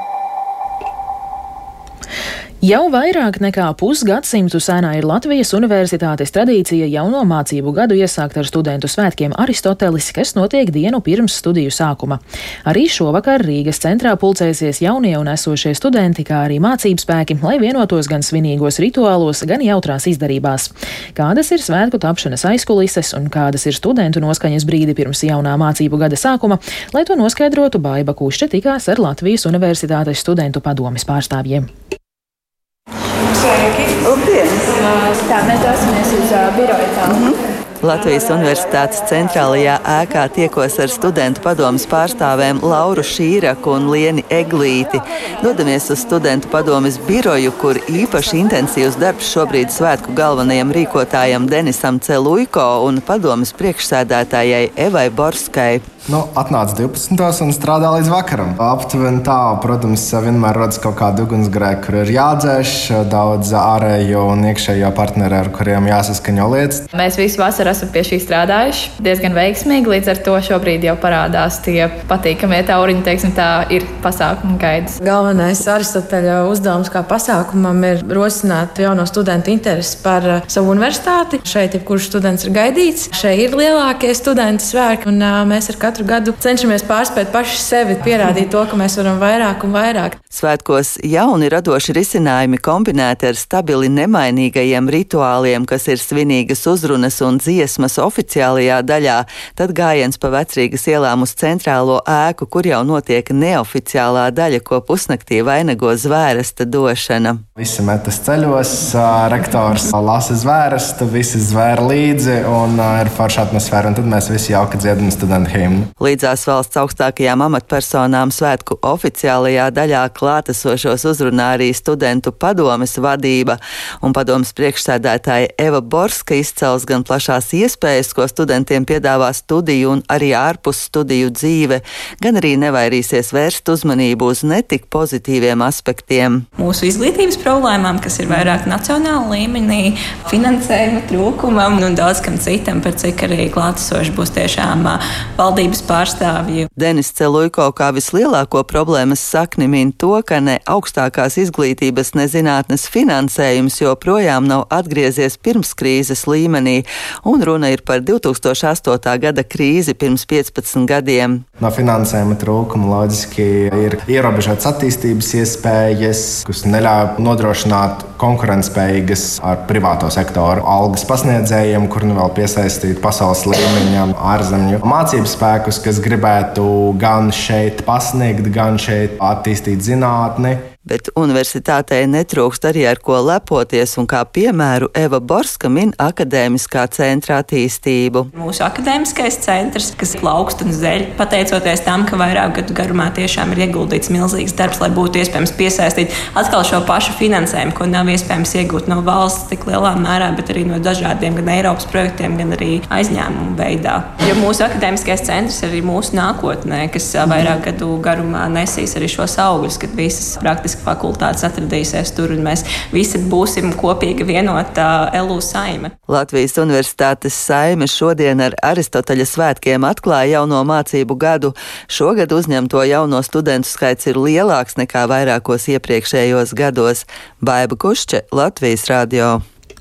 Jau vairāk nekā pusgadsimtu senā ir Latvijas universitātes tradīcija jauno mācību gadu iesākt ar studentu svētkiem Aristotelis, kas notiek dienu pirms studiju sākuma. Arī šovakar Rīgas centrā pulcēsies jaunie un esošie studenti, kā arī mācību spēki, lai vienotos gan svinīgos rituālos, gan jautrās izdarībās. Kādas ir svētku tapšanas aizkulises un kādas ir studentu noskaņas brīdi pirms jaunā mācību gada sākuma, lai to noskaidrotu Baiba Kušķa tikās ar Latvijas universitātes studentu padomes pārstāvjiem. Sveiki! Labdien! Tā mēs dosimies uz uh, biroju tālu. Mm -hmm. Latvijas Universitātes centrālajā ēkā tiekos ar studentu padomus pārstāvēm Lauru Šīraku un Lieni Eglīti. Dodamies uz studentu padomus biroju, kur īpaši intensīvs darbs šobrīd svētku galvenajam rīkotājam Denisam Celuiko un padomus priekšsēdētājai Evai Borskai. Nu, atnāca 12. un strādā līdz vakaram. Aptuveni tā, protams, vienmēr rodas kaut kāda ugunsgrēka, kur ir jādzēš daudz ārējo un iekšējo partneri, ar kuriem jāsaskaņo lietas. Mēs visu vasaru esam pie šī strādājuši diezgan veiksmīgi. Līdz ar to šobrīd jau parādās tie patīkamie tauriņi, teiksim, tā ir pasākuma gaidas. Galvenais Aristoteļa uzdevums kā pasākumam ir rosināt jauno studentu interesi par savu universitāti. Šeit jebkurš students ir gaidīts. Šeit ir lielākie studentu svētki, un mēs ar katru katru gadu cenšamies pārspēt paši sevi, pierādīt to, ka mēs varam vairāk un vairāk. Svētkos jauni radoši risinājumi kombinēti ar stabili nemainīgajiem rituāliem, kas ir svinīgas uzrunas un dziesmas oficiālajā daļā, tad gājiens pa vecrīgas ielām uz centrālo ēku, kur jau notiek neoficiālā daļa, ko pusnaktī vainago zvērsta došana. Visi metas ceļos, rektors lasa zvērstu, visi zvēr līdzi un ir forša atmosfēra, un tad mēs visi jauki dziedam studentu himnu. Līdzās valsts augstākajām amatpersonām svētku oficiālajā daļā klātesošos uzrunā arī studentu padomes vadība, un padomes priekšsēdētāja Eva Borska izcels gan plašās iespējas, ko studentiem piedāvā studiju un arī ārpus studiju dzīve, gan arī nevairīsies vērst uzmanību uz netik pozitīviem aspektiem. Mūsu izglītības problēmām, kas ir vairāk nacionāla līmenī, finansējuma trūkumam un daudz kam citam, par cik arī klātesoši būs tiešām valdības valdības pārstāvji. Denis Celuiko kā vislielāko problēmas sakni min to, ka ne augstākās izglītības, ne zinātnes finansējums joprojām nav atgriezies pirms krīzes līmenī, un runa ir par 2008. gada krīzi pirms 15 gadiem. No finansējuma trūkuma loģiski ir ierobežotas attīstības iespējas, kas neļauj nodrošināt konkurētspējīgas ar privāto sektoru algas pasniedzējiem, kur nu vēl piesaistīt pasaules līmeņa ārzemju mācību spēku cilvēkus, kas gribētu gan šeit pasniegt, gan šeit attīstīt zinātni bet universitātei netrūkst arī ar ko lepoties, un kā piemēru Eva Borska min akadēmiskā centra attīstību. Mūsu akadēmiskais centrs, kas plaukst un zeļ, pateicoties tam, ka vairāk gadu garumā tiešām ir ieguldīts milzīgs darbs, lai būtu iespējams piesaistīt atkal šo pašu finansējumu, ko nav iespējams iegūt no valsts tik lielā mērā, bet arī no dažādiem gan Eiropas projektiem, gan arī aizņēmumu veidā. Jo mūsu akadēmiskais centrs ir arī mūsu nākotnē, kas vairāk gadu garumā nesīs arī šos augļus, kad visas praktiski praktiski fakultātes atradīsies tur, un mēs visi būsim kopīgi vienota LU saime. Latvijas Universitātes saime šodien ar Aristoteļa svētkiem atklāja jauno mācību gadu. Šogad uzņemto jauno studentu skaits ir lielāks nekā vairākos iepriekšējos gados. Baiba Kušče, Latvijas radio.